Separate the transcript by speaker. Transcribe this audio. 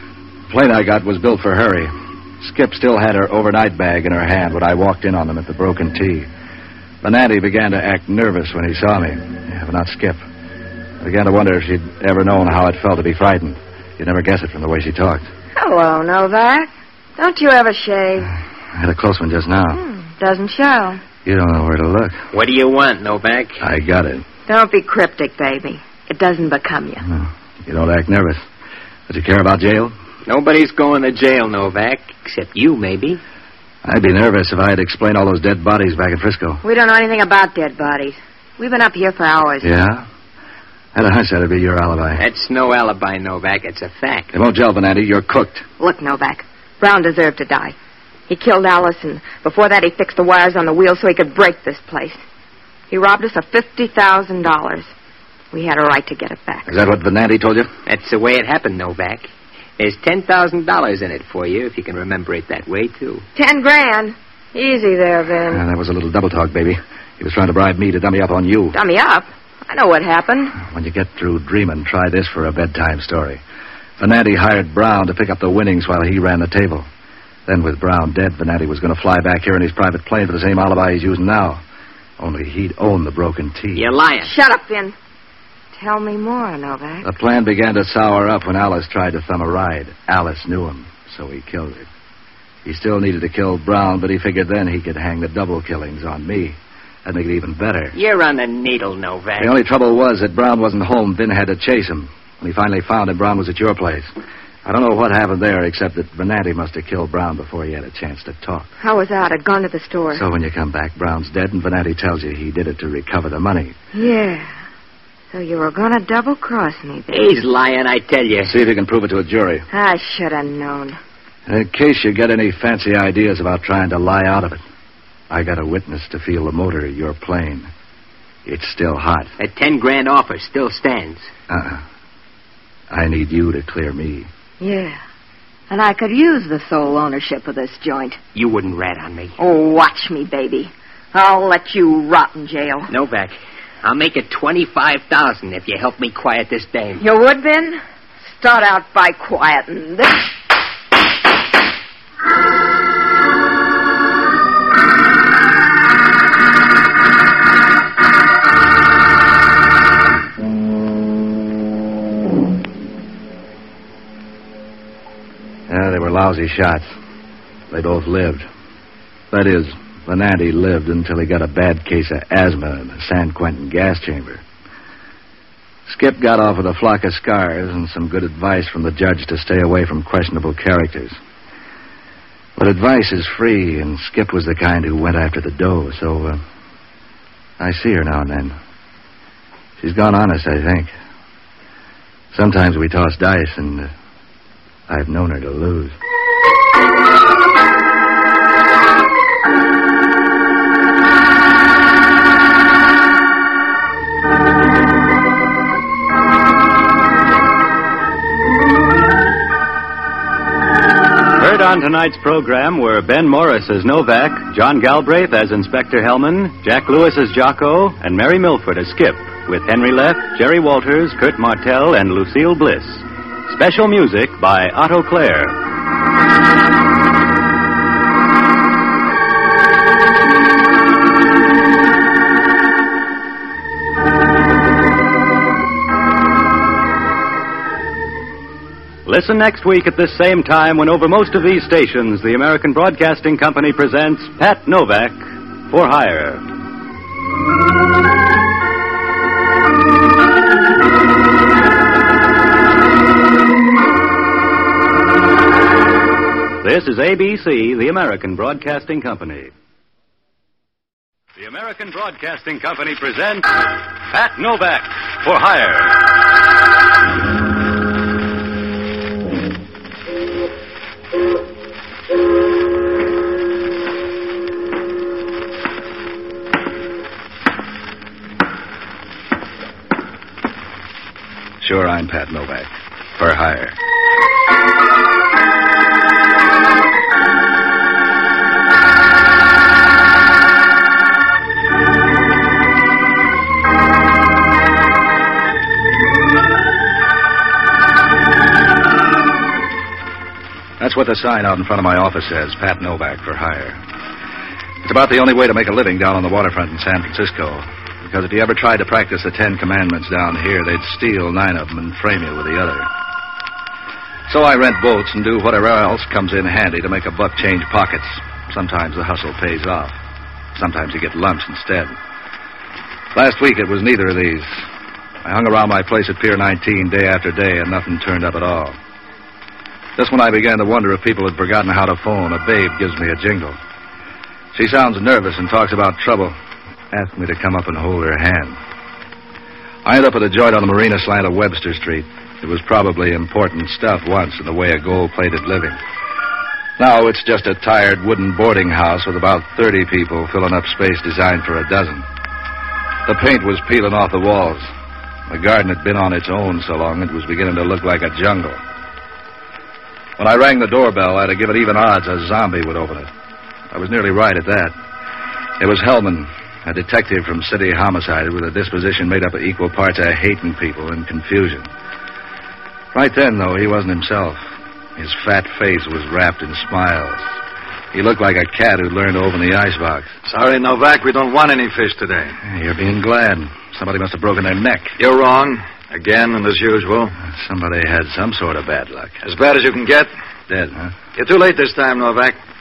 Speaker 1: The plane I got was built for hurry. Skip still had her overnight bag in her hand when I walked in on them at the broken tee. Benanti began to act nervous when he saw me, yeah, but not Skip. I began to wonder if she'd ever known how it felt to be frightened. You'd never guess it from the way she talked.
Speaker 2: Hello, Novak. Don't you ever shave?
Speaker 1: I had a close one just now.
Speaker 2: Doesn't show.
Speaker 1: You don't know where to look.
Speaker 3: What do you want, Novak?
Speaker 1: I got it.
Speaker 2: Don't be cryptic, baby. It doesn't become you.
Speaker 1: You don't act nervous. But you care about jail?
Speaker 3: Nobody's going to jail, Novak, except you, maybe.
Speaker 1: I'd be nervous if I had to explain all those dead bodies back in Frisco.
Speaker 2: We don't know anything about dead bodies. We've been up here for hours.
Speaker 1: Yeah? I had a hunch that'd be your alibi.
Speaker 3: That's no alibi, Novak. It's a fact.
Speaker 1: It won't gel, Benanti. You're cooked.
Speaker 2: Look, Novak. Brown deserved to die. He killed Allison. Before that, he fixed the wires on the wheel so he could break this place. He robbed us of $50,000. We had a right to get it back.
Speaker 1: Is that what Benanti told you?
Speaker 3: That's the way it happened, Novak. There's $10,000 in it for you, if you can remember it that way, too.
Speaker 2: Ten grand. Easy there, Vin.
Speaker 1: Ah, that was a little double talk, baby. He was trying to bribe me to dummy up on you.
Speaker 2: Dummy up. I know what happened.
Speaker 1: When you get through dreaming, try this for a bedtime story. Venanti hired Brown to pick up the winnings while he ran the table. Then, with Brown dead, Venanti was going to fly back here in his private plane for the same alibi he's using now. Only he'd own the broken teeth.
Speaker 3: You're lying.
Speaker 2: Shut up, Vin. Tell me more, Novak.
Speaker 1: The plan began to sour up when Alice tried to thumb a ride. Alice knew him, so he killed her. He still needed to kill Brown, but he figured then he could hang the double killings on me. That'd make it even better.
Speaker 3: You're on the needle, Novak.
Speaker 1: The only trouble was that Brown wasn't home. Vin had to chase him. When he finally found him, Brown was at your place. I don't know what happened there, except that Venanti must have killed Brown before he had a chance to talk.
Speaker 2: I was out. I'd gone to the store.
Speaker 1: So when you come back, Brown's dead, and Venanti tells you he did it to recover the money.
Speaker 2: Yeah. So you were going to double cross me, baby.
Speaker 3: He's lying, I tell you.
Speaker 1: See if you can prove it to a jury.
Speaker 2: I should have known.
Speaker 1: In case you get any fancy ideas about trying to lie out of it, I got a witness to feel the motor of your plane. It's still hot.
Speaker 3: That ten grand offer still stands.
Speaker 1: Uh-uh. I need you to clear me.
Speaker 2: Yeah. And I could use the sole ownership of this joint.
Speaker 3: You wouldn't rat on me.
Speaker 2: Oh, watch me, baby. I'll let you rot in jail.
Speaker 3: Novak, I'll make it twenty-five thousand if you help me quiet this dame.
Speaker 2: You would, Ben? Start out by quieting this.
Speaker 1: Yeah, they were lousy shots. They both lived. That is, Venanti lived until he got a bad case of asthma in the San Quentin gas chamber. Skip got off with a flock of scars and some good advice from the judge to stay away from questionable characters. But advice is free, and Skip was the kind who went after the dough, so uh, I see her now and then. She's gone honest, I think. Sometimes we toss dice, and uh, I've known her to lose.
Speaker 4: Heard on tonight's program were Ben Morris as Novak, John Galbraith as Inspector Hellman, Jack Lewis as Jocko, and Mary Milford as Skip, with Henry Leff, Jerry Walters, Kurt Martell, and Lucille Bliss. Special music by Otto Clare. Listen next week at this same time when, over most of these stations, the American Broadcasting Company presents Pat Novak for Hire. This is ABC, the American Broadcasting Company. The American Broadcasting Company presents Pat Novak for Hire.
Speaker 1: Sure, I'm Pat Novak. For hire. That's what the sign out in front of my office says Pat Novak for hire. It's about the only way to make a living down on the waterfront in San Francisco. Because if you ever tried to practice the Ten Commandments down here, they'd steal nine of them and frame you with the other. So I rent boats and do whatever else comes in handy to make a buck change pockets. Sometimes the hustle pays off. Sometimes you get lumps instead. Last week it was neither of these. I hung around my place at Pier 19 day after day and nothing turned up at all. Just when I began to wonder if people had forgotten how to phone, a babe gives me a jingle. She sounds nervous and talks about trouble. Asked me to come up and hold her hand. I ended up at a joint on the marina slant of Webster Street. It was probably important stuff once in the way of gold plated living. Now it's just a tired wooden boarding house with about 30 people filling up space designed for a dozen. The paint was peeling off the walls. The garden had been on its own so long it was beginning to look like a jungle. When I rang the doorbell, I'd have given even odds a zombie would open it. I was nearly right at that. It was Hellman, a detective from City Homicide with a disposition made up of equal parts of hating people and confusion. Right then, though, he wasn't himself. His fat face was wrapped in smiles. He looked like a cat who'd learned to open the icebox.
Speaker 5: Sorry, Novak, we don't want any fish today.
Speaker 1: You're being glad. Somebody must have broken their neck.
Speaker 5: You're wrong. Again, and as usual.
Speaker 1: Somebody had some sort of bad luck.
Speaker 5: As bad as you can get.
Speaker 1: Dead, huh?
Speaker 5: You're too late this time, Novak.